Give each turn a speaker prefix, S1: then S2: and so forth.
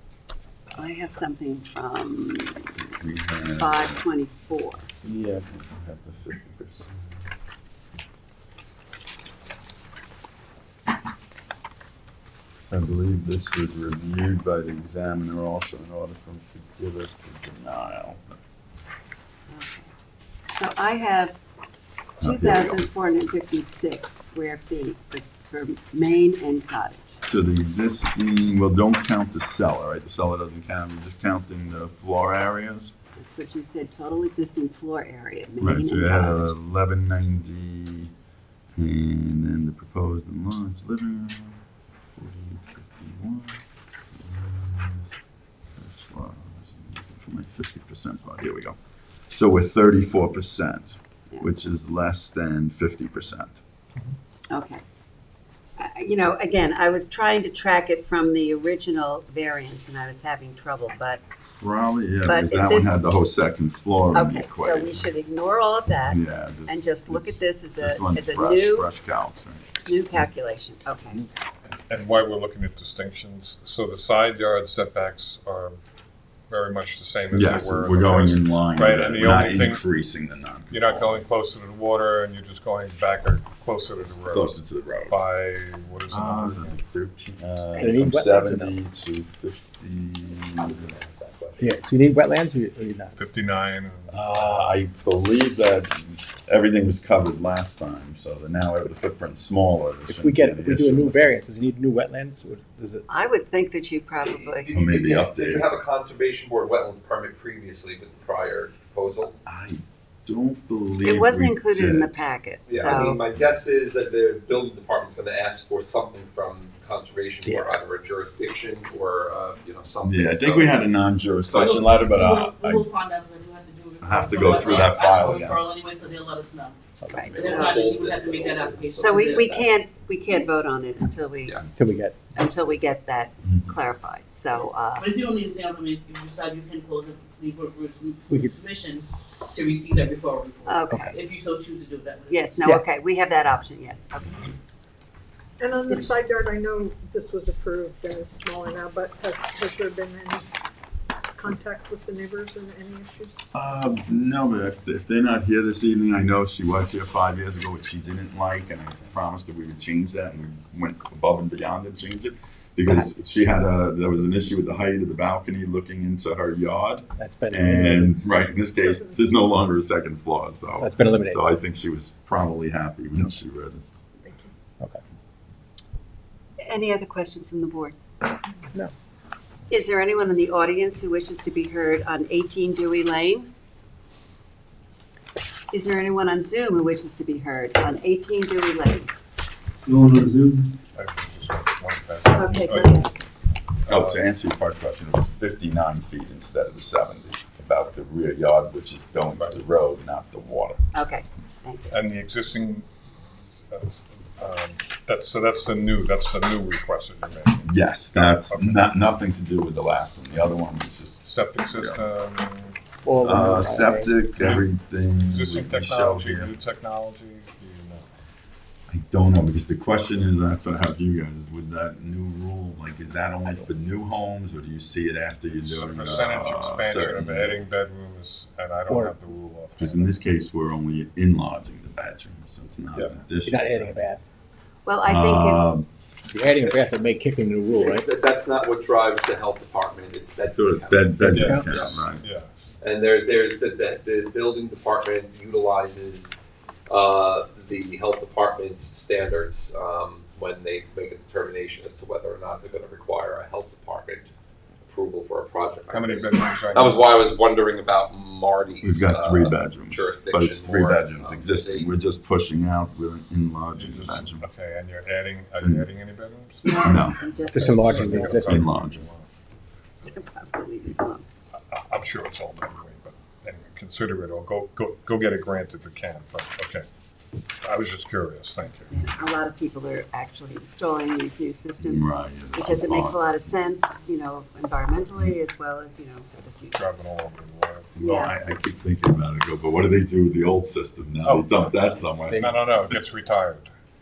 S1: I have something from
S2: We have-
S1: five twenty-four.
S2: Yeah, I think we have the fifty percent. I believe this was reviewed by the examiner also in order for him to give us the denial.
S1: So I have
S2: Oh,
S1: two
S2: there we go.
S1: thousand four hundred fifty-six square feet for, for main and cottage.
S2: So the existing, well, don't count the cellar, right? The cellar doesn't count, we're just counting the floor areas.
S1: That's what you said, total existing floor area, main
S2: Right,
S1: and
S2: so we had
S1: cottage.
S2: eleven ninety, and then the proposed enlarged living room, forty fifty-one. That's why I was looking for my fifty percent part, here we go. So we're thirty-four percent,
S1: Yeah.
S2: which is less than fifty percent. uh,
S1: Okay. I- I- You know, again, I was trying to track it from the original variance and I was having trouble, but,
S2: Probably, yeah,
S1: But
S2: because
S1: if
S2: that one
S1: this-
S2: had the whole second floor in the
S1: okay, so
S2: equation.
S1: we should ignore all of that
S2: Yeah.
S1: and just look at
S2: it's-
S1: this as a,
S2: This one's
S1: as a
S2: fresh,
S1: new,
S2: fresh calcs, right?
S1: new calculation, okay.
S3: And why we're looking at distinctions, so the side yard setbacks are very much the same as
S2: Yes,
S3: they were. in
S2: we're
S3: the
S2: going
S3: first.
S2: in line,
S3: Right,
S2: with it.
S3: and the
S2: we're not
S3: only thing-
S2: increasing the non
S3: You're not going closer to the water, and you're just going back or closer to the road
S2: Closer to the road.
S3: by, what is it?
S2: Uh,
S3: number?
S2: thirteen,
S4: They need
S2: uh, from
S4: wetlands
S2: seventy to fifty.
S4: Yeah, do you need wetlands or or you're not?
S3: 59, and
S2: Uh, I believe that everything was covered last time, so that now the footprint's smaller. there
S4: If
S2: shouldn't
S4: we get,
S2: be an
S4: if we do a
S2: issue
S4: new
S2: with-
S4: variance, does it need new wetlands or does it?
S1: I would think that you probably,
S2: Or maybe
S5: You- you- Did you
S2: updated.
S5: have a conservation board wetlands permit previously with the prior proposal?
S2: I don't believe.
S1: it wasn't
S2: we
S1: included in the
S2: did.
S1: packet,
S5: Yeah, I mean,
S1: so,
S5: my guess is that the building department's gonna ask for something from conservation board, either a jurisdiction or, uh, you know, something.
S2: Yeah, I think
S5: So-
S2: we had a non-jurisdiction letter, but uh,
S6: We
S2: I,
S6: will find out because I do have to do a
S2: I have to
S6: referral.
S2: go through that
S6: I have
S2: file
S6: to do
S2: again.
S6: a referral anyway, so they'll let us know.
S1: right.
S6: If
S1: So-
S6: not, then you would have to make that application.
S1: So we,
S6: to
S1: we
S6: the-
S1: can't, we can't vote on it until we,
S5: Yeah.
S4: Can we get?
S1: until we get that
S2: Mhm.
S1: clarified, so, uh,
S6: But if you don't need anything else, I mean, if you decide you can close it, leave for
S4: We could- Uh,
S6: submissions to receive that referral report.
S1: okay.
S6: If you so choose to do that.
S1: Yes, no,
S4: Yeah.
S1: okay, we have that option, yes, okay.
S7: And on the side yard, I know this was approved and it's smaller now, but has, has there been any contact with the neighbors and any issues?
S2: Uh, no, but if, if they're not here this evening, I know she was here five years ago, which she didn't like, and I promised that we would change that, and we went above and beyond to change it. Because she had a, there was an issue with the height of the balcony looking into her yard,
S4: That's been, eliminated.
S2: and, right, in this case, there's no longer a second floor, so.
S4: that's been eliminated.
S2: So I think she was probably happy when she read it.
S7: Thank you.
S1: Any other questions from the board?
S4: No.
S1: Is there anyone in the audience who wishes to be heard on 18 Dewey Lane? Is there anyone on Zoom who wishes to be heard on 18 Dewey Lane?
S3: I can just one back.
S1: Okay, go
S3: Oh,
S1: ahead.
S2: Oh, to answer your first question, it was fifty-nine feet instead of the seventy, about the rear yard, which is going to the road, not the water.
S1: Okay, thank you.
S3: And the existing, um, that's, so that's the new, that's the new request that you're making.
S2: Yes, that's
S3: Okay.
S2: not, nothing to do with the last one. The other one was just
S3: Septic system,
S4: All
S2: uh,
S4: eliminated.
S2: septic, everything.
S3: existing
S2: we showed
S3: technology,
S2: here.
S3: new technology, you know.
S2: I don't know, because the question is, that's what I have you guys, with that new rule, like, is that only for new homes, or do you see it after you
S3: It's
S2: do?
S3: a
S2: it, uh,
S3: percentage expansion of
S2: certain-
S3: adding bedrooms, and I don't
S4: Or-
S3: have the rule off.
S2: Because in this case, we're only enlarging the bedroom, so it's not
S3: Yeah.
S2: an
S4: You're
S2: addition.
S4: not adding a bath.
S1: Well, I think
S2: Um,
S4: If you're adding a bath, it may kick in the rule,
S5: It's,
S4: right?
S5: that's not what drives the health department, it's that.
S2: So it's bed, bedroom
S4: Yeah.
S2: count, right?
S3: Yeah,
S5: And there, there's, the, the, the building department utilizes, uh, the health department's standards, um, when they make a determination as to whether or not they're gonna require a health department approval for a project.
S3: how many
S5: That
S3: bedrooms? are-
S5: was why I was wondering about Marty's.
S2: We've got three
S5: uh,
S2: bedrooms, but it's
S5: jurisdiction
S2: three
S5: more,
S2: bedrooms
S5: um,
S2: existing.
S5: they-
S2: We're just pushing out, we're enlarging the bedroom.
S3: Okay, and you're adding, are
S2: Mm-hmm.
S3: you adding any bedrooms?
S2: No,
S1: it just
S4: Just enlarging the existing.
S2: enlarging.
S1: probably wrong.
S3: I- I'm sure it's all done anyway, but, and consider it, or go, go, go get a grant if you can, but, okay. I was just curious, thank you.
S1: Yeah, A lot of people are actually installing these new systems
S2: Right. yeah,
S1: because
S2: that's
S1: it makes a lot of sense, you know, environmentally as well as, you know, for the future.
S3: Driving all over the water.
S2: Well, I, I keep thinking about it, go, but what do they do with the old system now?
S3: Oh.
S2: They dump that somewhere.
S3: No, no, no, it gets retired.